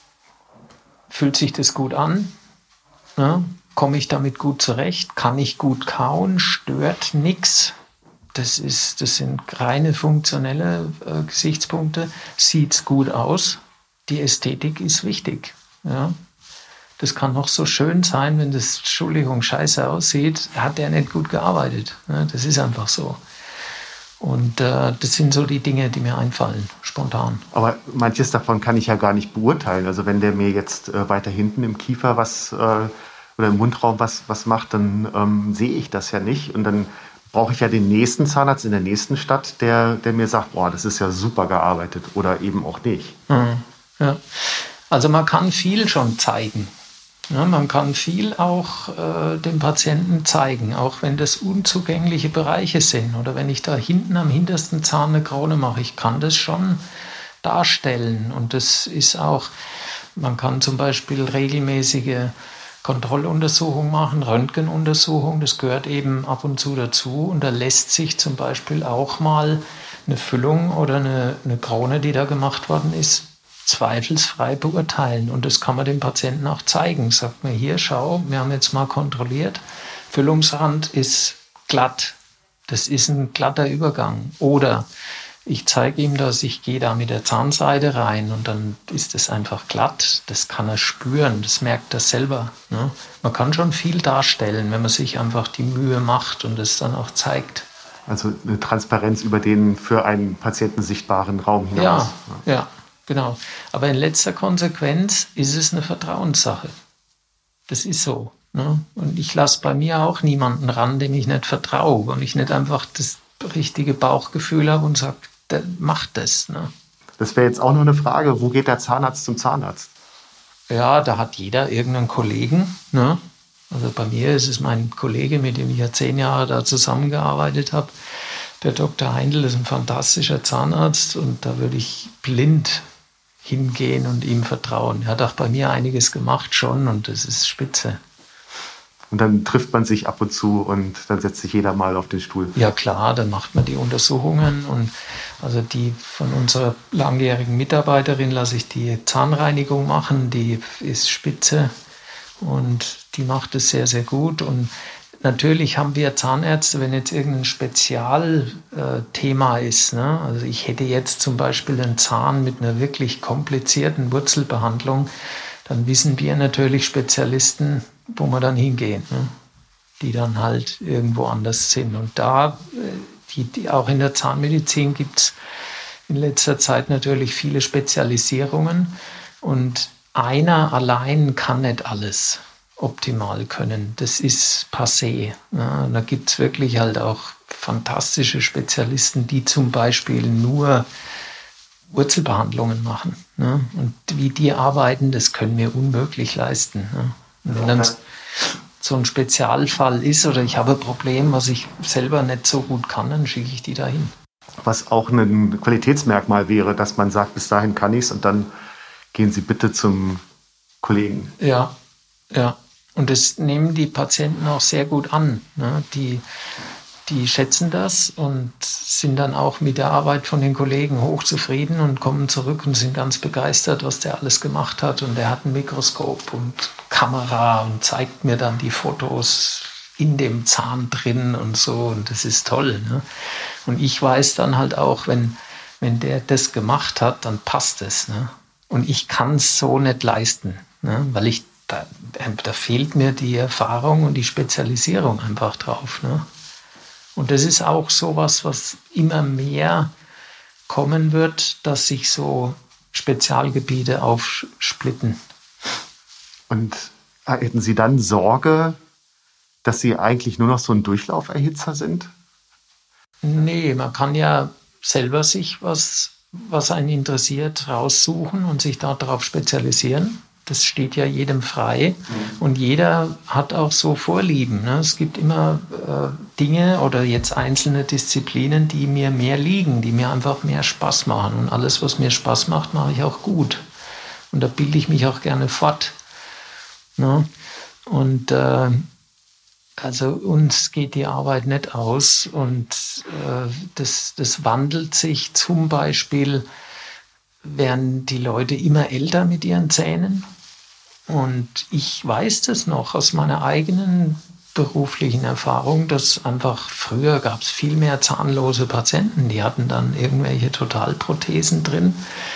fühlt sich das gut an? Ne? Komme ich damit gut zurecht? Kann ich gut kauen? Stört nichts? Das, das sind reine funktionelle äh, Gesichtspunkte. Sieht es gut aus? Die Ästhetik ist wichtig. Ja? Das kann noch so schön sein, wenn das, Entschuldigung, scheiße aussieht, hat der nicht gut gearbeitet. Ja? Das ist einfach so. Und äh, das sind so die Dinge, die mir einfallen, spontan. Aber manches davon kann ich ja gar nicht beurteilen. Also wenn der mir jetzt äh, weiter hinten im Kiefer was äh, oder im Mundraum was, was macht, dann ähm, sehe ich das ja nicht. Und dann brauche ich ja den nächsten Zahnarzt in der nächsten Stadt, der, der mir sagt, boah, das ist ja super gearbeitet oder eben auch nicht. Mhm. Ja. Also man kann viel schon zeigen. Ja, man kann viel auch äh, dem Patienten zeigen, auch wenn das unzugängliche Bereiche sind. Oder wenn ich da hinten am hintersten Zahn eine Krone mache. Ich kann das schon darstellen. Und das ist auch, man kann zum Beispiel regelmäßige Kontrolluntersuchungen machen, Röntgenuntersuchungen, das gehört eben ab und zu dazu. Und da lässt sich zum Beispiel auch mal eine Füllung oder eine, eine Krone, die da gemacht worden ist, zweifelsfrei beurteilen. Und das kann man dem Patienten auch zeigen. Sagt mir hier, schau, wir haben jetzt mal kontrolliert, Füllungsrand ist glatt. Das ist ein glatter Übergang. Oder ich zeige ihm das, ich gehe da mit der Zahnseide rein und dann ist es einfach glatt. Das kann er spüren, das merkt er selber. Ne? Man kann schon viel darstellen, wenn man sich einfach die Mühe macht und es dann auch zeigt. Also eine Transparenz über den für einen Patienten sichtbaren Raum hinaus. Ja, ja. Genau. Aber in letzter Konsequenz ist es eine Vertrauenssache. Das ist so. Ne? Und ich lasse bei mir auch niemanden ran, dem ich nicht vertraue und ich nicht einfach das richtige Bauchgefühl habe und sage, der macht das. Ne? Das wäre jetzt auch noch eine Frage, wo geht der Zahnarzt zum Zahnarzt? Ja, da hat jeder irgendeinen Kollegen. Ne? Also bei mir ist es mein Kollege, mit dem ich ja zehn Jahre da zusammengearbeitet habe. Der Dr. Heindl ist ein fantastischer Zahnarzt und da würde ich blind hingehen und ihm vertrauen. Er hat auch bei mir einiges gemacht schon und das ist spitze. Und dann trifft man sich ab und zu und dann setzt sich jeder mal auf den Stuhl. Ja klar, dann macht man die Untersuchungen und also die von unserer langjährigen Mitarbeiterin lasse ich die Zahnreinigung machen, die ist spitze und die macht es sehr, sehr gut und Natürlich haben wir Zahnärzte, wenn jetzt irgendein Spezialthema ist. Ne? Also ich hätte jetzt zum Beispiel einen Zahn mit einer wirklich komplizierten Wurzelbehandlung, dann wissen wir natürlich Spezialisten, wo wir dann hingehen, ne? die dann halt irgendwo anders sind. Und da, äh, die, die auch in der Zahnmedizin gibt es in letzter Zeit natürlich viele Spezialisierungen und einer allein kann nicht alles optimal können. Das ist passé. Ja, da gibt es wirklich halt auch fantastische Spezialisten, die zum Beispiel nur Wurzelbehandlungen machen. Ne? Und wie die arbeiten, das können wir unmöglich leisten. Ne? Und wenn dann so ein Spezialfall ist oder ich habe ein Problem, was ich selber nicht so gut kann, dann schicke ich die dahin. Was auch ein Qualitätsmerkmal wäre, dass man sagt, bis dahin kann ich es und dann gehen Sie bitte zum Kollegen. Ja, ja. Und das nehmen die Patienten auch sehr gut an. Ne? Die, die schätzen das und sind dann auch mit der Arbeit von den Kollegen hochzufrieden und kommen zurück und sind ganz begeistert, was der alles gemacht hat. Und er hat ein Mikroskop und Kamera und zeigt mir dann die Fotos. in dem Zahn drin und so und das ist toll. Ne? Und ich weiß dann halt auch, wenn, wenn der das gemacht hat, dann passt es. Ne? Und ich kann es so nicht leisten, ne? weil ich da, da, fehlt mir die Erfahrung und die Spezialisierung einfach drauf. Ne? Und das ist auch so was, was immer mehr kommen wird, dass sich so Spezialgebiete aufsplitten. Und hätten Sie dann Sorge, dass Sie eigentlich nur noch so ein Durchlauferhitzer sind? Nee, man kann ja selber sich was, was einen interessiert, raussuchen und sich darauf spezialisieren. Das steht ja jedem frei. Und jeder hat auch so Vorlieben. Ne? Es gibt immer äh, Dinge oder jetzt einzelne Disziplinen, die mir mehr liegen, die mir einfach mehr Spaß machen. Und alles, was mir Spaß macht, mache ich auch gut. Und da bilde ich mich auch gerne fort. Ne? Und äh, also uns geht die Arbeit nicht aus und äh, das, das wandelt sich zum Beispiel, werden die Leute immer älter mit ihren Zähnen und ich weiß das noch aus meiner eigenen beruflichen Erfahrung, dass einfach früher gab es viel mehr zahnlose Patienten, die hatten dann irgendwelche Totalprothesen drin